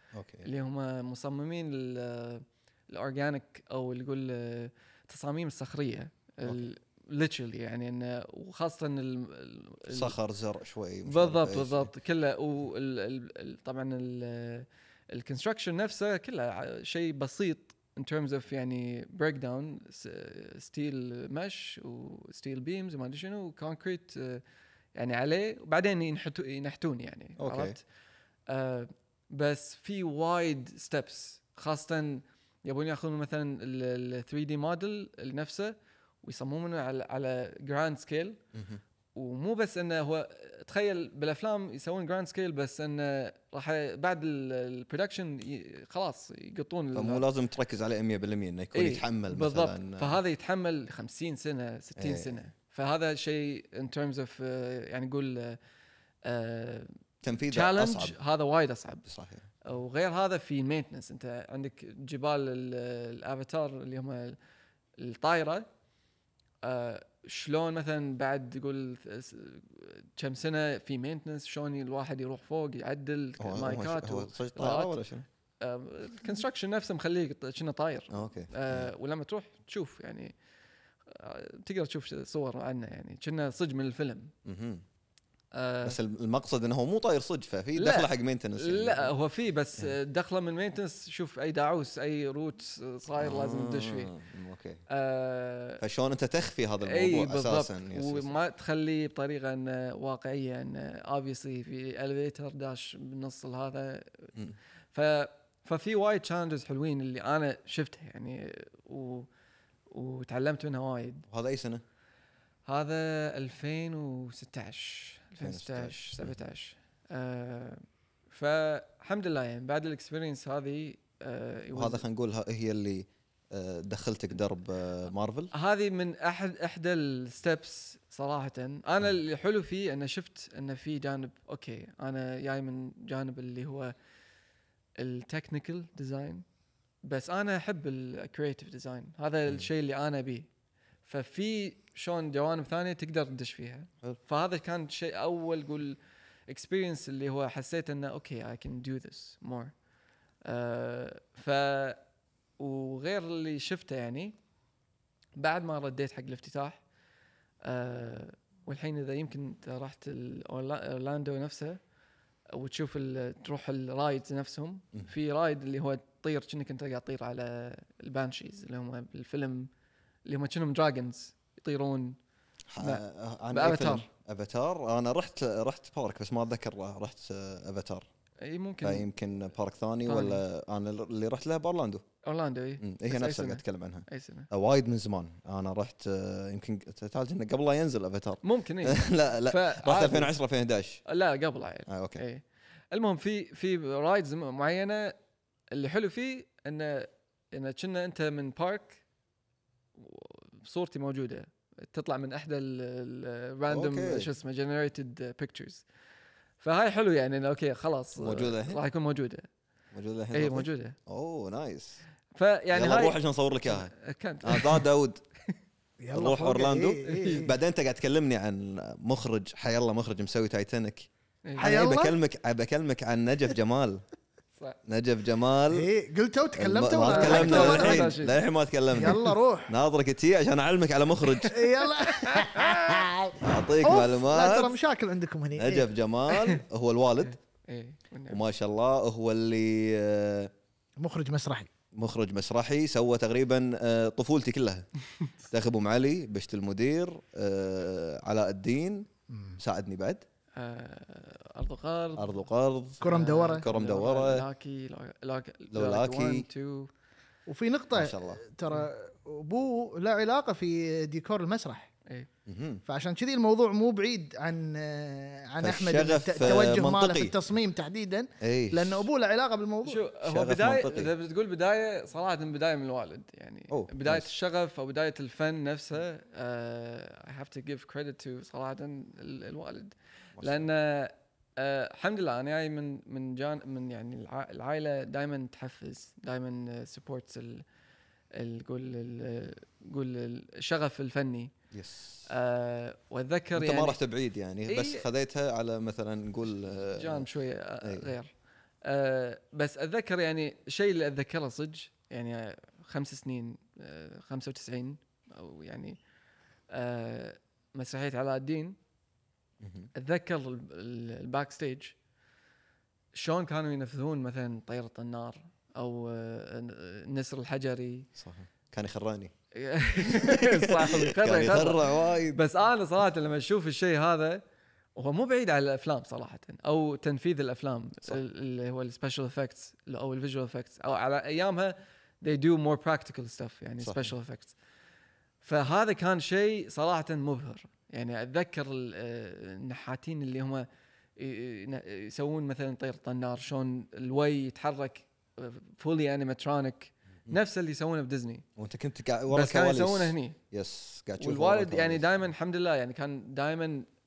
اوكي اللي هم مصممين ال- الاورجانيك او اللي يقول آه، التصاميم الصخريه ليتشلي يعني انه وخاصه ال- ال- ال- صخر زرع شوي مش عارف بالضبط إيش. بالضبط كله وال طبعا الكونستراكشن نفسه كله ع- شيء بسيط in terms of يعني بريك داون ستيل مش وستيل بيمز وما ادري شنو وكونكريت يعني عليه وبعدين ينحتو ينحتون يعني أوكي. عرفت؟ آه، بس في وايد ستبس خاصه يبون ياخذون مثلا ال 3 دي موديل نفسه ويصممونه على على جراند سكيل مهم. ومو بس انه هو تخيل بالافلام يسوون جراند سكيل بس انه راح ي- بعد البرودكشن خلاص يقطون ال- فمو لازم تركز عليه 100% انه يكون إيه، يتحمل بالضبط مثلا فهذا يتحمل 50 سنه 60 إيه. سنه فهذا شيء ان ترمز اوف يعني نقول تنفيذه تشالنج اصعب هذا وايد اصعب صحيح وغير هذا في مينتنس انت عندك جبال ال- الافاتار اللي هم الطايره آه، شلون مثلا بعد تقول س- كم سنه في مينتنس شلون الواحد يروح فوق يعدل هو- هو- مايكات هو صج طائرة ولا شنو؟ الكونستراكشن نفسه مخليه يط- شنو طاير آه، اوكي آه، ولما تروح تشوف يعني آه، تقدر تشوف صور عنه يعني كنا صج من الفيلم مهم. آه، بس الم- المقصد انه هو مو طاير صدق ففي لا. دخله حق يعني. مينتنس لا هو في بس يعني. دخله من مينتنس شوف اي داعوس اي روت صاير لازم تدش فيه اوكي آه فشلون انت تخفي هذا اي الموضوع بالضبط اساسا يس، يس. وما تخليه بطريقه انه واقعيه انه اوبسلي في الفيتر داش بالنص هذا مم. ف ففي وايد تشالنجز حلوين اللي انا شفتها يعني و وتعلمت منها وايد وهذا اي سنه؟ هذا 2016 2016 2016. 17 آه فالحمد لله يعني بعد الاكسبيرينس هذه آه it was- وهذا خلينا نقول ه- هي اللي آه، دخلتك درب آه، مارفل هذه من احد احدى الستبس صراحه انا اللي حلو فيه انه شفت انه في جانب اوكي انا جاي من جانب اللي هو التكنيكال ديزاين بس انا احب الكريتيف ديزاين هذا مم. الشيء اللي انا بيه ففي شلون جوانب ثانيه تقدر تدش فيها حلو. فهذا كان شيء اول قول اكسبيرينس اللي هو حسيت انه اوكي اي كان دو ذس مور آه، ف وغير اللي شفته يعني بعد ما رديت حق الافتتاح آه والحين اذا يمكن انت رحت ال- أورلا- اورلاندو نفسه وتشوف ال- تروح الرايدز نفسهم مم. في رايد اللي هو تطير كأنك انت قاعد تطير على البانشيز اللي هم بالفيلم اللي هم كأنهم دراجونز يطيرون آه، بأفاتار. افاتار انا رحت رحت بارك بس ما اتذكر رحت آه، افاتار اي ممكن فيمكن بارك ثاني ثاني. ولا انا اللي رحت له باورلاندو اورلاندو اي مم، هي بس أي نفسها سنة؟ اللي اتكلم عنها اي سنه آه، وايد من زمان انا رحت آه، يمكن تحتاج انه قبل لا ينزل افاتار ممكن اي لا لا رحت آه، 2010 2011 لا قبل عيل آه اوكي اي إيه. المهم في في رايدز م- معينه اللي حلو فيه انه انه كنا انت من بارك و- صورتي موجوده تطلع من احدى الراندوم أوكي. شو اسمه جنريتد بيكتشرز فهاي حلو يعني إنه اوكي خلاص موجودة الحين؟ راح يكون إيه، موجوده موجود الحين اي صوتي؟ موجوده اوه نايس فيعني يعني يلا هاي روح عشان اصور لك اياها كانت آه، ذا داود يلا نروح فوق. أورلاندو. إيه، إيه. بعدين انت قاعد تكلمني عن مخرج حي الله مخرج مسوي تايتانيك إي، حي أنا إيه، الله. بكلمك بكلمك عن نجف جمال صح. نجف جمال إيه قلته الم- وتكلمته ما وأنا تكلمنا ضحكت وأنا للحين. ضحكت. للحين للحين ما تكلمنا يلا روح إيه، ناظرك تي عشان اعلمك على مخرج يلا اعطيك أوف، لا ترى معلومات مشاكل عندكم هني إيه. نجف جمال هو الوالد اي والنعم. وما شاء الله هو اللي آه، مخرج مسرحي مخرج مسرحي سوى تقريبا آه، طفولتي كلها تاخي ابو معلي بشت المدير آه، علاء الدين ساعدني بعد آه، ارض غرب ارض وقرض آه، كرة مدورة كرة مدورة. لاكي لاكي لو لاكي. وفي ما نقطة شاء الله ترى ابوه له علاقة في ديكور المسرح مهم. فعشان كذي الموضوع مو بعيد عن آه، عن احمد إن فالشغف، الت- آه، التوجه ماله في منطقي. التصميم تحديدا اي لان ابوه له علاقة بالموضوع شو هو شغف بدايه منطقي. اذا بتقول بدايه صراحه بدايه من الوالد يعني أوه، بدايه nice. الشغف او بدايه الفن نفسه آه، اي هاف تو جيف كريدت تو صراحه ال- الوالد لان آه، الحمد لله انا جاي من من جان من يعني الع- العائله دائما تحفز دائما سبورتس قول ال- قول الشغف الفني يس آه، واتذكر انت يعني إيه. ما رحت بعيد يعني بس إي. خذيتها على مثلا نقول آه، جانب شويه آه، أي. غير آه، بس اتذكر يعني الشيء اللي اتذكره صدق يعني آه، خمس سنين آه، 95 او يعني آه، مسرحيه علاء الدين مهم. اتذكر ال- ال- الباك ستيج شلون كانوا ينفذون مثلا طيره النار او آه، النسر الحجري صحيح كان يخرعني صح كان خرع- خرع. يخرع وايد بس انا صراحه لما اشوف الشيء هذا هو مو بعيد على الافلام صراحه او تنفيذ الافلام صح. ال- اللي هو السبيشال افكتس او الفيجوال افكتس او على ايامها they do more practical stuff يعني صح. سبيشال افكتس فهذا كان شيء صراحه مبهر يعني اتذكر ال- آه، النحاتين اللي هم ي- ي- يسوون مثلا طير النار شلون الوي يتحرك فولي انيماترونيك نفس اللي يسوونه بديزني وانت كنت قاعد ورا بس كانوا كواليس يسوونه هني يس قاعد تشوف ورا والوالد يعني كواليس. دائما الحمد لله يعني كان دائما